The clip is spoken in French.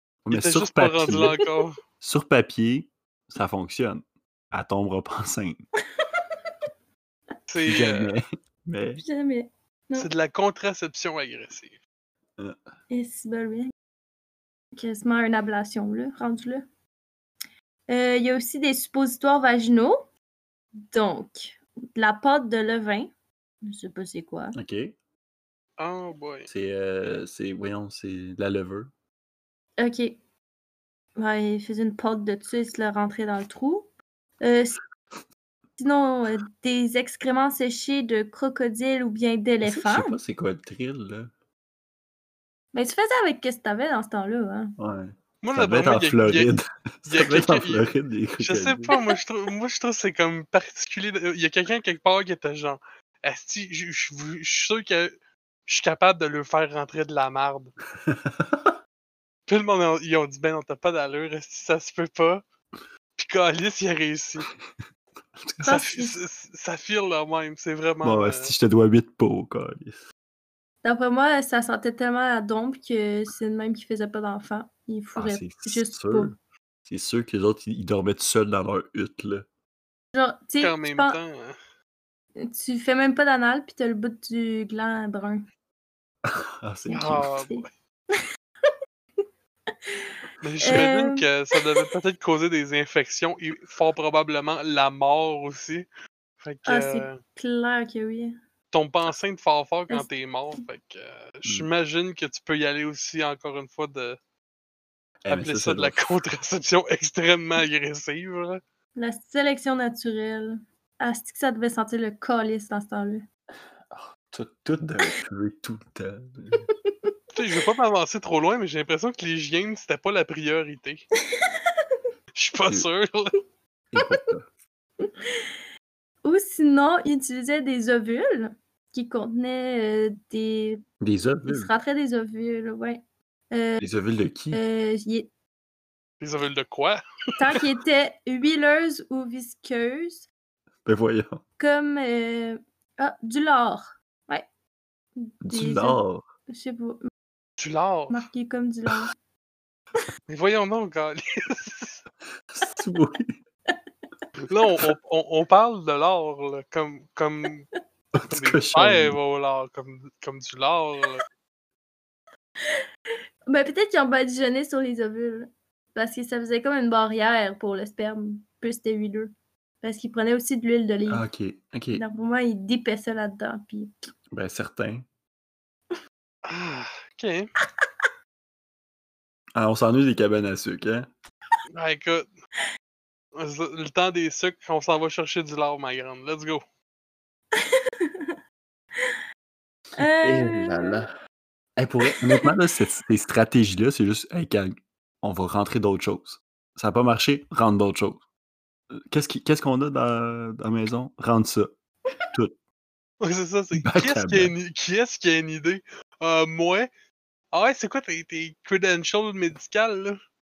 Mais étaient sur juste pas rendus là papier, encore. sur papier, ça fonctionne. Elle tombera pas enceinte. C'est euh, Jamais. Mais Plus Jamais. non. c'est de la contraception agressive. Et si ben oui. Quasiment une ablation, là, rendu là. Euh, Il y a aussi des suppositoires vaginaux. Donc, de la pâte de levain. Je sais pas c'est quoi. OK. Oh boy. C'est, euh, c'est voyons, c'est de la levure. Ok. Ouais, il faisait une porte de dessus et se le rentrait dans le trou. Euh, si- sinon, euh, des excréments séchés de crocodile ou Mais bien ça, Je d'éléphant. sais pas c'est quoi le thrill, là. Mais tu faisais avec qu'est-ce que t'avais dans ce temps-là. Hein? Ouais. Moi, ça là, devait être en Floride. il y a Ça devait être en quelqu'un- il y a- Floride, les Je sais crocodiles. pas, moi je trouve, moi je trouve que c'est comme particulier. de- Il y a quelqu'un quelque part qui était genre, Asti, je je- je- je suis sûr que je suis capable de leur faire rentrer de la marde. Puis le monde, a- ils ont dit, ben non, t'as pas d'allure, Asti, ça se peut pas. Puis Calis, il a réussi. Ça, Parce que fi- ça, ça file là même, c'est vraiment. Bon, euh, si je te dois 8 pots, quoi. D'après moi, ça sentait tellement la dompe que c'est le même qui faisait pas d'enfant. Il Ah, fourrait c'est juste sûr. C'est sûr que les autres, ils ils dormaient tout seuls dans leur hutte, là. pas. Genre, tu sais, en tu même pen- temps. hein. tu fais même pas d'anal puis t'as le bout du gland brun. Ah, c'est cute. Ah, C'est- mais Euh. j'imagine que ça devait peut-être causer des infections et fort probablement la mort aussi. Fait que. Ah, c'est- euh, Clair que oui. tombe pas enceinte fort fort quand Est-ce- t'es mort. Fait que euh, j'imagine que tu peux y aller aussi, encore une fois, de Eh, mais appeler ça, de la doit- contraception extrêmement agressive. là. La sélection naturelle. Est-ce que ça devait sentir le colis dans ce temps-là? Tout, tout devait tuer tout le temps. Tu sais, je veux pas m'avancer trop loin, mais j'ai l'impression que l'hygiène, c'était pas la priorité. Je suis pas Mm. sûr. là. Écoute, Ou sinon, ils utilisaient des ovules qui contenaient euh, des. Des Ils se ovules. rentraient des ovules, ouais. Des ovules de qui? Euh, il est- Ils veulent de quoi? Tant qu'ils étaient huileuses ou visqueuses, Ben voyons. comme. euh, Ah, du lard. Ouais. Des Du ov- lard. Je sais pas, Tu l'or. marqué comme du lard. Mais voyons donc, gars. Si oui. Là, on, on- on- on parle de l'or, là, comme, comme En tout des cas, fèves je au lard, comme, comme du lard. là. Ben, peut-être qu'ils ont badigeonné sur les ovules. Parce que ça faisait comme une barrière pour le sperme. Plus c'était huileux. Parce qu'ils prenaient aussi de l'huile d'olive. Ah, ok, ok. Donc, pour moi, ils dépaient ça là-dedans. Puis, Ben certain. Ah, ok. Ah, on s'ennuie des cabanes à sucre, hein? Ah, écoute. Le temps des sucres, on s'en va chercher du lard, ma grande. Let's go. Euh, Eh là là. Hey, pour vrai, honnêtement, là, ces, ces stratégies-là, c'est juste, hey, calme, on va rentrer d'autres choses. Ça n'a pas marché, rentre d'autres choses. Euh, Qu'est-ce qui- qu'est-ce qu'on a dans, dans la maison? Rentre ça. Ouais, c'est ça, c'est Bac qui à est-ce qui, a une- qui est-ce qui a une idée? Euh, moi? Ah ouais, c'est quoi tes, tes credentials médicales, là?